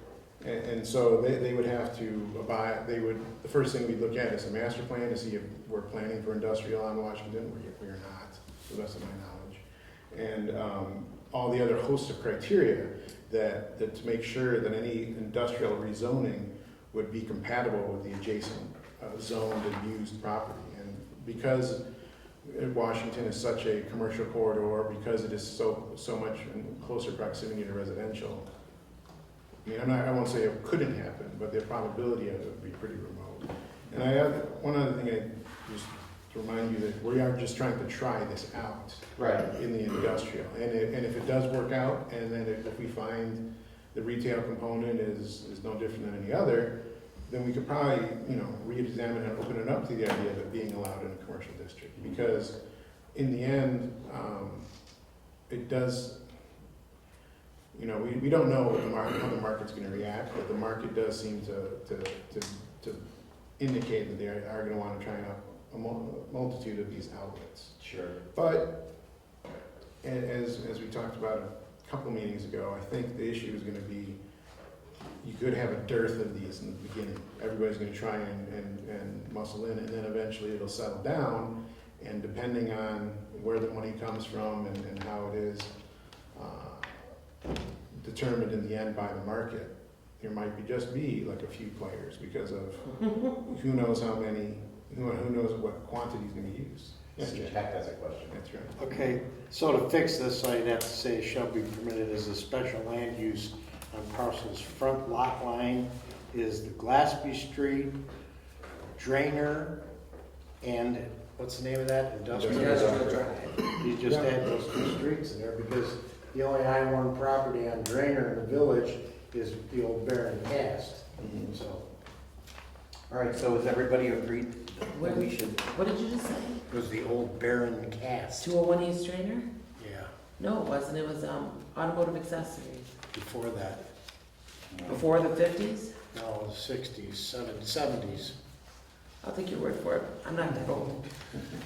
and, and so they, they would have to abide, they would, the first thing we'd look at is a master plan to see if we're planning for industrial on Washington, we, we are not, to the best of my knowledge. And, um, all the other host of criteria that, that to make sure that any industrial rezoning would be compatible with the adjacent uh, zoned and used property. And because uh, Washington is such a commercial corridor, because it is so, so much in closer proximity to residential, I mean, I'm not, I won't say it couldn't happen, but the probability of it would be pretty remote. And I, have- one other thing I, just to remind you that we are just trying to try this out Right. in the industrial. And if, and if it does work out, and then if if we find the retail component is, is no different than any other, then we could probably, you know, reexamine and open it up to the idea of it being allowed in a commercial district. Because in the end, um, it does, you know, we, we don't know what the market, how the market's gonna react, but the market does seem to, to, to, to indicate that they are are gonna wanna try out a mul- multitude of these outlets. Sure. But a- as, as we talked about a couple meetings ago, I think the issue is gonna be, you could have a dearth of these in the beginning. Everybody's gonna try and, and, and muscle in, and then eventually it'll settle down. And depending on where the money comes from and, and how it is, uh, determined in the end by the market, there might be, just be like a few players because of who knows how many, who, who knows what quantity he's gonna use. Yes, Yeah, Jack has a question. That's right. Okay, so to fix this, all you'd have to say shall be permitted as a special land use on parcels. Front lot line is the Glassby Street, Drainer, and what's the name of that? Industrial Drive. You just add those two streets in there because the only I one property on Drainer in the village is the old Baron Cast, so. Mm-hmm. All right, so is everybody agreed that What- we should, What did you just say? It was the old Baron Cast. Two oh one East Trainer? Yeah, No, it wasn't, it was, um, automotive accessories. before that, Before the fifties? no, sixties, seven, seventies. I'll take your word for it, I'm not that old.